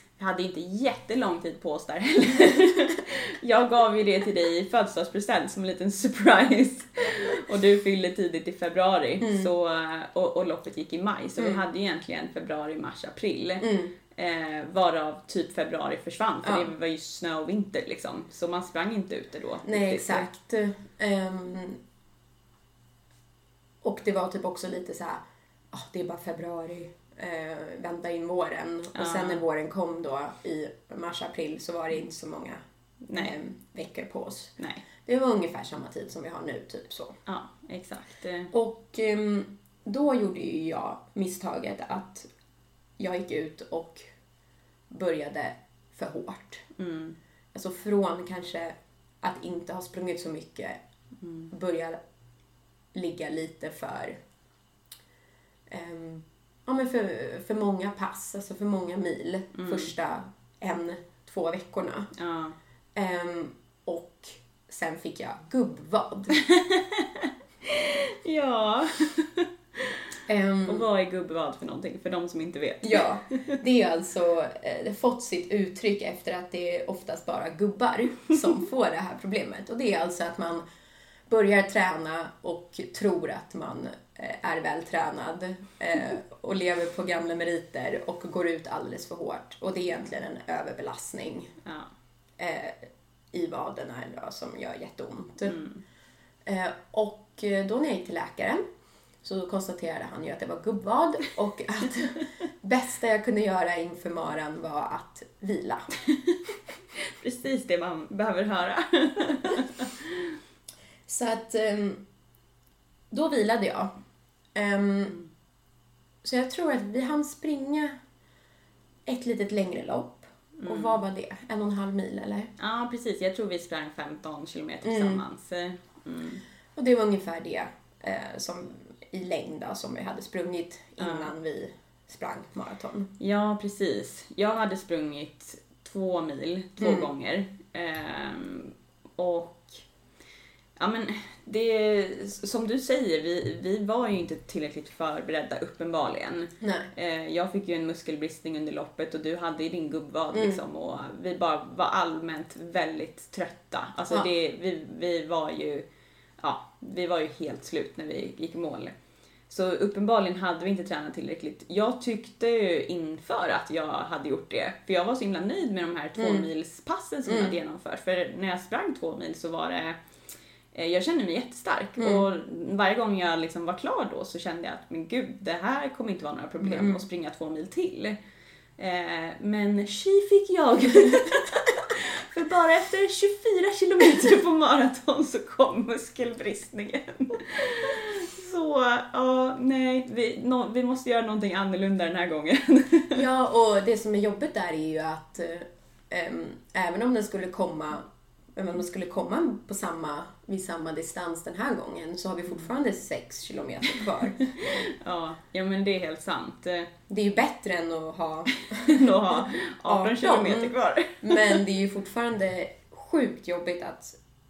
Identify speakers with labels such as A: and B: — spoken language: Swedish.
A: Jag hade inte jättelång tid på oss där heller. Jag gav ju det till dig i födelsedagspresent som en liten surprise. Och du fyllde tidigt i februari
B: Mm.
A: så, och, och loppet gick i maj. Så vi hade ju egentligen februari, mars, april. Eh, varav typ februari försvann för
B: Ja.
A: det var ju snö och vinter liksom. Så man sprang inte ute då.
B: Nej,
A: riktigt.
B: exakt. Ehm, och det var typ också lite så här, "Ah, det är bara februari, eh, vänta in våren.
A: Ja.
B: Och sen när våren kom då i mars-april så var det inte så många
A: Nej.
B: ehm, veckor på oss.
A: Nej.
B: Det var ungefär samma tid som vi har nu, typ så.
A: Ja, exakt. Eh,
B: Och ehm, då gjorde ju jag misstaget att jag gick ut och började för hårt.
A: Mm.
B: Alltså från kanske att inte ha sprungit så mycket,
A: mm.
B: börja ligga lite för, ehm, ja, men för, för många pass, alltså för många mil
A: Mm.
B: första en, två veckorna.
A: Ja.
B: Ehm, och sen fick jag gubbvad.
A: ja.
B: Ehm,
A: Och vad är gubbvad för någonting? För de som inte vet.
B: Ja, det är alltså eh, det har fått sitt uttryck efter att det är oftast bara gubbar som får det här problemet. Och det är alltså att man börjar träna och tror att man eh, är vältränad eh, och lever på gamla meriter och går ut alldeles för hårt. Och det är egentligen en överbelastning
A: Ja.
B: eh, i vaderna då, som gör jätteont.
A: Mm.
B: Eh, och eh, då när jag gick till läkaren så konstaterade han ju att det var gubbvad och att bästa jag kunde göra inför maran var att vila.
A: Precis det man behöver höra.
B: Så att ehm, då vilade jag. Ehm, så jag tror att vi hann springa ett litet längre lopp. Och vad var det? En och en halv mil eller?
A: Mm. Ja, precis. Jag tror vi sprang 15 kilometer
B: Mm.
A: tillsammans. Eh, Mm.
B: Och det var ungefär det eh, som i längd då, som vi hade sprungit innan vi sprang maraton.
A: Ja, precis. Jag hade sprungit två mil två
B: Mm.
A: gånger. Ehm, och ja, men det, som du säger, vi, vi var ju inte tillräckligt förberedda uppenbarligen.
B: Nej.
A: Eh, jag fick ju en muskelbristning under loppet och du hade ju din gubbvad
B: Mm.
A: liksom och vi bara var allmänt väldigt trötta. Alltså
B: Ja.
A: det, vi, vi var ju, ja, vi var ju helt slut när vi gick i mål. Så uppenbarligen hade vi inte tränat tillräckligt. Jag tyckte ju inför att jag hade gjort det, för jag var så himla nöjd med de här
B: Mm.
A: tvåmilspassen som jag hade genomfört. För när jag sprang två mil så var det eh, jag kände mig jättestark
B: Mm.
A: och varje gång jag liksom var klar då så kände jag att men gud, det här kommer inte vara några problem att springa två mil till. Eh, men tji fick jag! För bara efter 24 kilometer på maraton så kom muskelbristningen. så, ja, nej, vi, nå- vi måste göra någonting annorlunda den här gången.
B: Ja, och det som är jobbigt där är ju att eh, ehm, även om den skulle komma även om den skulle komma på samma, vid samma distans den här gången så har vi fortfarande 6 kilometer kvar.
A: Ja, ja men det är helt sant. Eh,
B: Det är ju bättre än att ha,
A: Då har 18
B: 18.
A: kilometer kvar.
B: men det är ju fortfarande sjukt jobbigt att